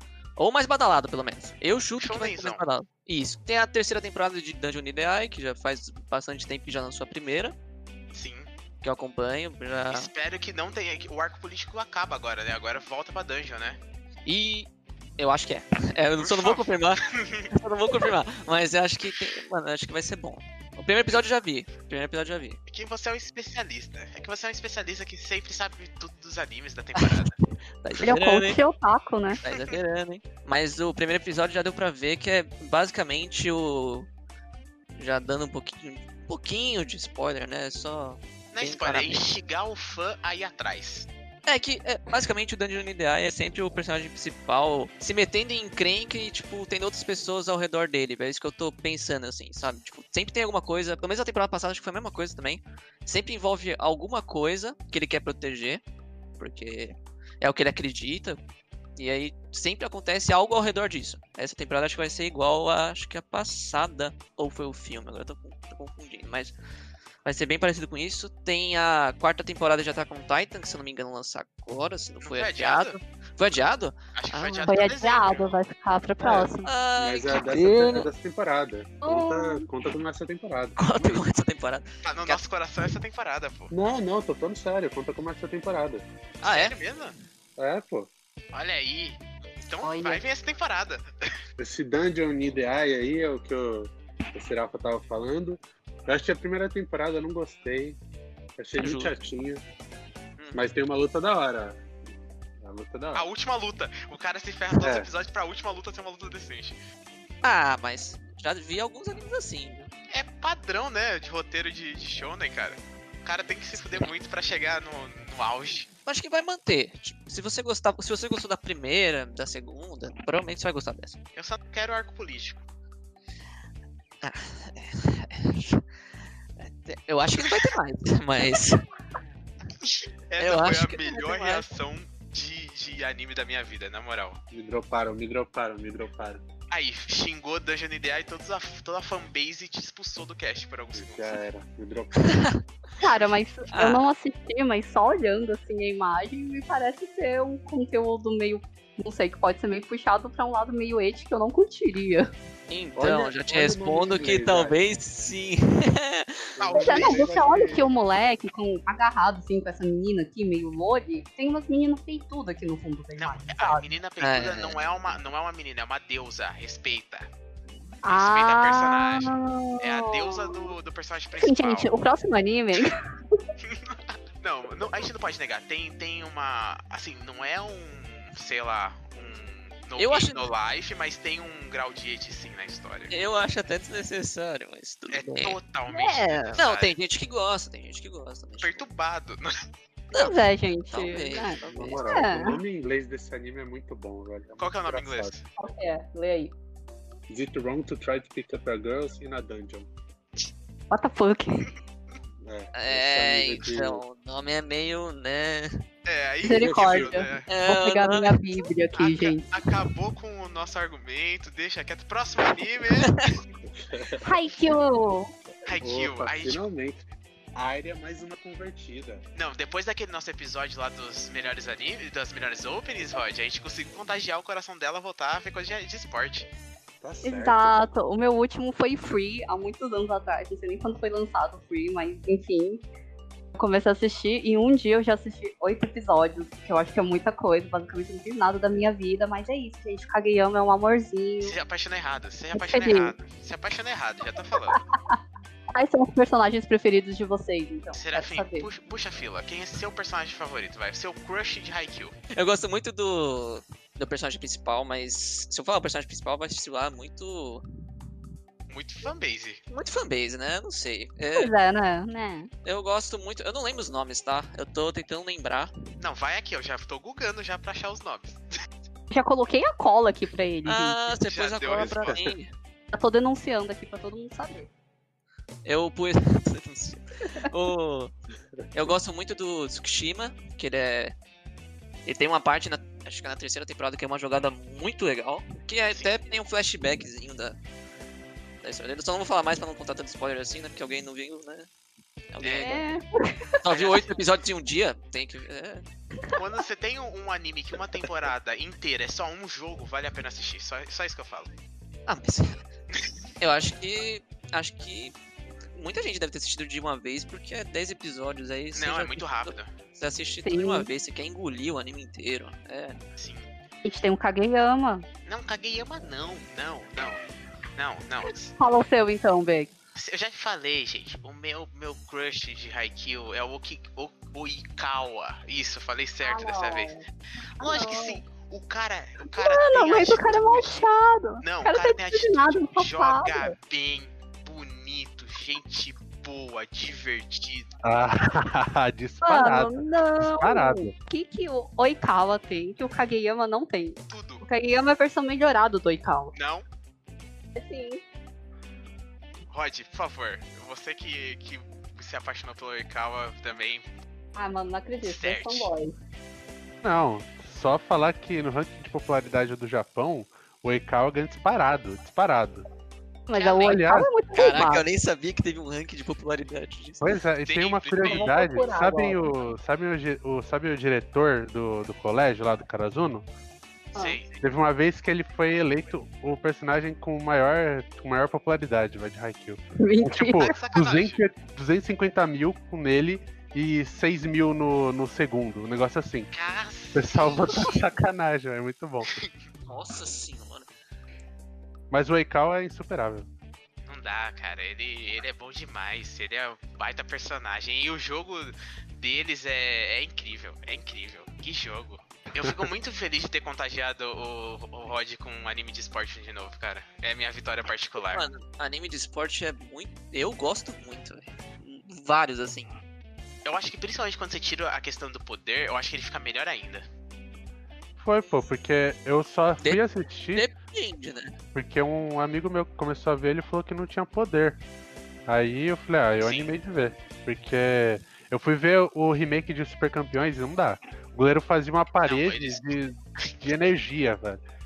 Ou mais badalado, pelo menos. Eu chuto que vai ser Shonenzão. mais badalado. Isso. Tem a terceira temporada de Dungeon Nideai, que já faz bastante tempo que já lançou a primeira Sim. que eu acompanho. Já... Espero que não tenha. que O arco político acaba agora, né? Agora volta pra dungeon, né? E eu acho que é. É, eu só não vou confirmar. eu só não vou confirmar. Mas eu acho que tem. Mano, eu acho que vai ser bom. O primeiro episódio eu já vi. O primeiro episódio eu já vi. É que você é um especialista. É que você é um especialista que sempre sabe tudo dos animes da temporada. Tá Ele é o exagerando, hein? coach otaku, né? Tá exagerando, hein? Mas o primeiro episódio já deu pra ver que é basicamente o. Já dando um pouquinho. Um pouquinho de spoiler, né? Só. Não é Bem, spoiler, é parabéns. instigar o fã aí atrás. É que é, basicamente o Dungeon Ideai é sempre o personagem principal se metendo em encrenca e, tipo, tendo outras pessoas ao redor dele. É isso que eu tô pensando, assim, sabe? Tipo, sempre tem alguma coisa. Pelo menos na temporada passada acho que foi a mesma coisa também. Sempre envolve alguma coisa que ele quer proteger, porque é o que ele acredita. E aí sempre acontece algo ao redor disso. Essa temporada acho que vai ser igual a, acho que a passada. Ou foi o filme, agora eu tô, con- tô confundindo, mas. Vai ser bem parecido com isso. Tem a quarta temporada de Attack on Titan, que se eu não me engano lança agora, se não Não foi foi adiado. Foi adiado? Acho que Ah, foi adiado Foi pra dezembro. adiado, vai ficar É. pra próxima. Ai, Mas é que dessa, pena. Oh. é dessa temporada. Conta, conta como é essa temporada. Conta com essa temporada. Tá no nosso coração essa temporada, pô. Não, não, tô falando sério, conta como é essa temporada. Ah, é? Sério mesmo? É, pô. Olha aí. Então Olha. vai vir essa temporada. Esse Dungeon Nideai aí é o que o, o Serafa tava falando. Eu achei a primeira temporada, eu não gostei. Achei muito Justo. chatinha. Hum. Mas tem uma luta da hora. A luta da A hora. última luta. O cara se ferra todos os É. episódios pra última luta ser uma luta decente. Ah, mas já vi alguns animes assim. viu? É padrão, né? De roteiro de, de shonen, cara. O cara tem que se fuder muito pra chegar no, no auge. acho que vai manter. Tipo, Se você gostar, se você gostou da primeira, da segunda, provavelmente você vai gostar dessa. Eu só não quero arco político. Eu acho que não vai ter mais, mas Essa Eu foi acho a que não vai melhor ter mais. reação de, de anime da minha vida, na moral. Me droparam, me droparam, me droparam. Aí, xingou Dungeon IDA e todos a, toda a fanbase te expulsou do cast por alguns segundos. Já É. era, me droparam. Cara, mas Ah. eu não assisti, mas só olhando assim a imagem, me parece ser um conteúdo meio. Não sei, que pode ser meio puxado pra um lado meio ete que eu não curtiria. então Olha- já te olha o respondo nome que inglês, talvez sim. Talvez. Você, não, você olha que o moleque com, agarrado assim com essa menina aqui, meio lore, tem umas meninas peitudas aqui no fundo da Não, imagem, a sabe? menina peituda É. não, é uma, não é uma menina, é uma deusa. Respeita. a Ah, personagem. É a deusa do, do personagem Sim, principal. gente, o próximo anime. Não, não, a gente não pode negar. Tem, tem uma. Assim, não é um. Sei lá. Um. No, Eu acho- no life, mas tem um grau de et sim na história. Eu acho até desnecessário, mas tudo É bem. totalmente. Não, desnecessário. tem gente que gosta, tem gente que gosta. Mas, tipo, Perturbado. Pois é, gente. talvez, né? Na talvez. moral, É. o nome em inglês desse anime é muito bom, velho. Qual que é o nome em engraçado. inglês? Qual que é? Lê aí. Is it wrong to try to pick up a girl in a dungeon? What the fuck? É, esse anime de- então, o nome é meio, né? É, aí. Misericórdia. viu, né? É, Vou o pegar nome- minha bíblia aqui, Aca- gente. Acabou com o nosso argumento, deixa quieto. Próximo anime, Haikyuu! Haikyuu. Opa, Aí, tipo, finalmente. Área é mais uma convertida. não, depois daquele nosso episódio lá dos melhores animes, das melhores openings, Rod, a gente conseguiu contagiar o coração dela, voltar, foi coisa de, de esporte. Tá certo. Exato. O meu último foi Free, há muitos anos atrás. Não sei nem quando foi lançado o Free, mas enfim. Eu comecei a assistir e um dia eu já assisti oito episódios, que eu acho que é muita coisa. Basicamente, não fiz nada da minha vida, mas é isso, gente. Kageyama é um amorzinho. Você se apaixona errado, você se Entendi. apaixona errado. Se apaixona errado, já tô falando. Quais são os personagens preferidos de vocês, então? Serafim, Quero saber. puxa, puxa a fila. Quem é seu personagem favorito, vai? Seu crush de Haikyuu. Eu gosto muito do, do personagem principal, mas se eu falar o personagem principal, vai estilar muito. Muito fanbase. Muito fanbase, né? Eu Não sei. É, Pois é, né? né? eu gosto muito. Eu não lembro os nomes, tá? Eu tô tentando lembrar. Não, vai aqui, eu já tô googando já pra achar os nomes. Já coloquei a cola aqui pra ele, gente. Ah, você Já pôs a deu a cola pra resposta. mim. Já tô denunciando aqui pra todo mundo saber. Eu pus. o... Eu gosto muito do Tsukishima, que ele é. Ele tem uma parte, na... acho que é na terceira temporada, que é uma jogada muito legal. Que é- Sim. até tem um flashbackzinho da. da história dele. Eu só não vou falar mais pra não contar tanto spoiler assim, né? Porque alguém não viu, né? Alguém É. só viu oito episódios em um dia, tem que. É, Quando você tem um, um anime que uma temporada inteira é só um jogo, vale a pena assistir. Só, só isso que eu falo. Ah, mas. Eu acho que. Acho que. Muita gente deve ter assistido de uma vez, porque é 10 episódios aí. você Não, já é muito assiste- rápido. Você assiste tudo de Sim. uma vez, você quer engolir o anime inteiro. É. Sim. gente tem o Kageyama. Assim, Não, Kageyama não, não, não. Não, não. Fala o seu então, Beck. Eu já te falei, gente. O meu, meu crush de Haikyuu é o Oki, o, Oikawa. Isso, eu falei certo dessa vez. Lógico que não. sim. O cara. O cara Não, tem mas o atitude- cara é mal chato. Não, o cara cara, tá tem disciplinado, atitude. não fala Joga bem, bonito, gente boa, divertido. Ah, disparado. Mano, não. Disparado. O que, que o Oikawa tem que o Kageyama não tem? Tudo. O Kageyama é a versão melhorada do Oikawa. Não? Sim. Rod, por favor, você que, que se apaixonou pelo Oikawa também. Ah, mano, não acredito. Eles Certo. são boys. Não, só falar que no ranking de popularidade do Japão, o Eikawa ganha disparado, disparado. Mas É, o Oikawa é muito Caraca, eu roubado. nem sabia que teve um ranking de popularidade disso. Pois é, e tem uma Sempre. curiosidade, Eu vou procurar sabem o, sabem o, ge- o, sabem o diretor do, do colégio lá do Karazuno? Ah. Sei. Teve uma vez que ele foi eleito o personagem com maior, com maior popularidade vai, de Haikyuu. Tipo, Mentira. Tá de sacanagem. 200 250 mil com nele e 6 mil no, no segundo, um negócio assim. O pessoal Cacete. botou de sacanagem, é muito bom. Nossa senhora. Mas o Eikawa é insuperável. Não dá, cara. Ele, ele é bom demais. Ele é um baita personagem. E o jogo deles é, é incrível. É incrível. Que jogo. Eu fico muito feliz de ter contagiado o, o Rod com um anime de esporte de novo, cara. É a minha vitória particular. Mano, anime de esporte é muito. Eu gosto muito, velho. Vários, assim. Eu acho que principalmente quando você tira a questão do poder, eu acho que ele fica melhor ainda. Foi, pô, porque eu só fui De- assistir Depende, né? porque um amigo meu que começou a ver, ele falou que não tinha poder. Aí eu falei, ah, eu Sim. animei de ver. Porque eu fui ver o remake de Super Campeões e não dá. O goleiro fazia uma parede eles- de, de energia, velho.